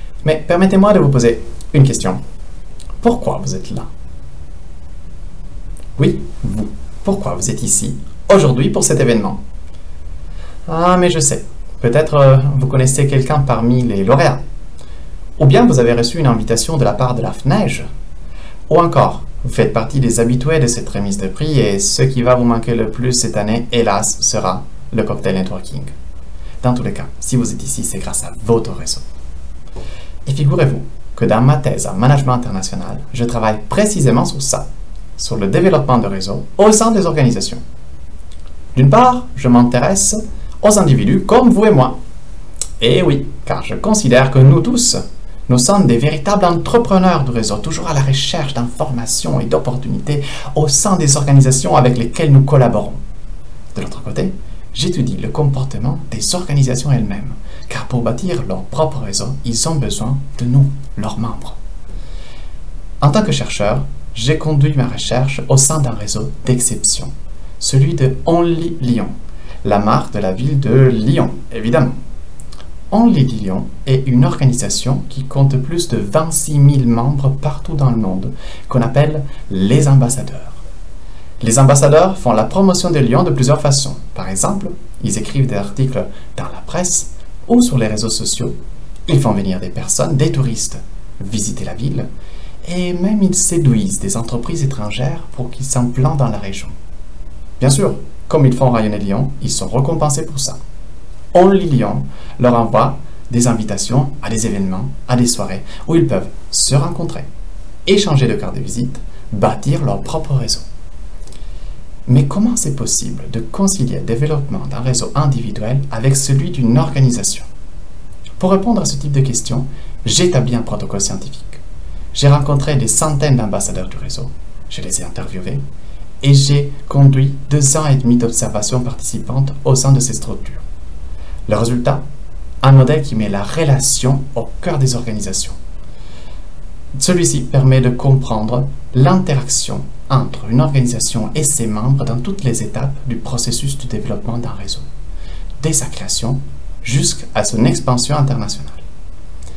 Mais permettez-moi de vous poser une question. Pourquoi vous êtes là? Oui, vous. Pourquoi vous êtes ici, aujourd'hui, pour cet événement? Ah, mais je sais. Peut-être euh, vous connaissez quelqu'un parmi les lauréats. Ou bien vous avez reçu une invitation de la part de la FNEIGE. Ou encore, vous faites partie des habitués de cette remise de prix et ce qui va vous manquer le plus cette année, hélas, sera le cocktail networking. Dans tous les cas, si vous êtes ici, c'est grâce à votre réseau. Et figurez-vous que dans ma thèse en management international, je travaille précisément sur ça, sur le développement de réseaux au sein des organisations. D'une part, je m'intéresse aux individus comme vous et moi. Et oui, car je considère que nous tous, nous sommes des véritables entrepreneurs du réseau, toujours à la recherche d'informations et d'opportunités au sein des organisations avec lesquelles nous collaborons. De l'autre côté, j'étudie le comportement des organisations elles-mêmes, car pour bâtir leur propre réseau, ils ont besoin de nous, leurs membres. En tant que chercheur, j'ai conduit ma recherche au sein d'un réseau d'exception, celui de Only Lyon, la marque de la ville de Lyon, évidemment. Only Lyon est une organisation qui compte plus de 26 000 membres partout dans le monde, qu'on appelle les ambassadeurs. Les ambassadeurs font la promotion de Lyon de plusieurs façons. Par exemple, ils écrivent des articles dans la presse ou sur les réseaux sociaux. Ils font venir des personnes, des touristes, visiter la ville. Et même ils séduisent des entreprises étrangères pour qu'ils s'implantent dans la région. Bien sûr, comme ils font rayonner Lyon, ils sont récompensés pour ça. Only Lyon leur envoie des invitations à des événements, à des soirées, où ils peuvent se rencontrer, échanger de cartes de visite, bâtir leur propre réseau. Mais comment c'est possible de concilier le développement d'un réseau individuel avec celui d'une organisation? Pour répondre à ce type de questions, j'ai établi un protocole scientifique. J'ai rencontré des centaines d'ambassadeurs du réseau, je les ai interviewés, et j'ai conduit deux ans et demi d'observation participantes au sein de ces structures. Le résultat? Un modèle qui met la relation au cœur des organisations. Celui-ci permet de comprendre l'interaction entre une organisation et ses membres dans toutes les étapes du processus de développement d'un réseau, dès sa création jusqu'à son expansion internationale.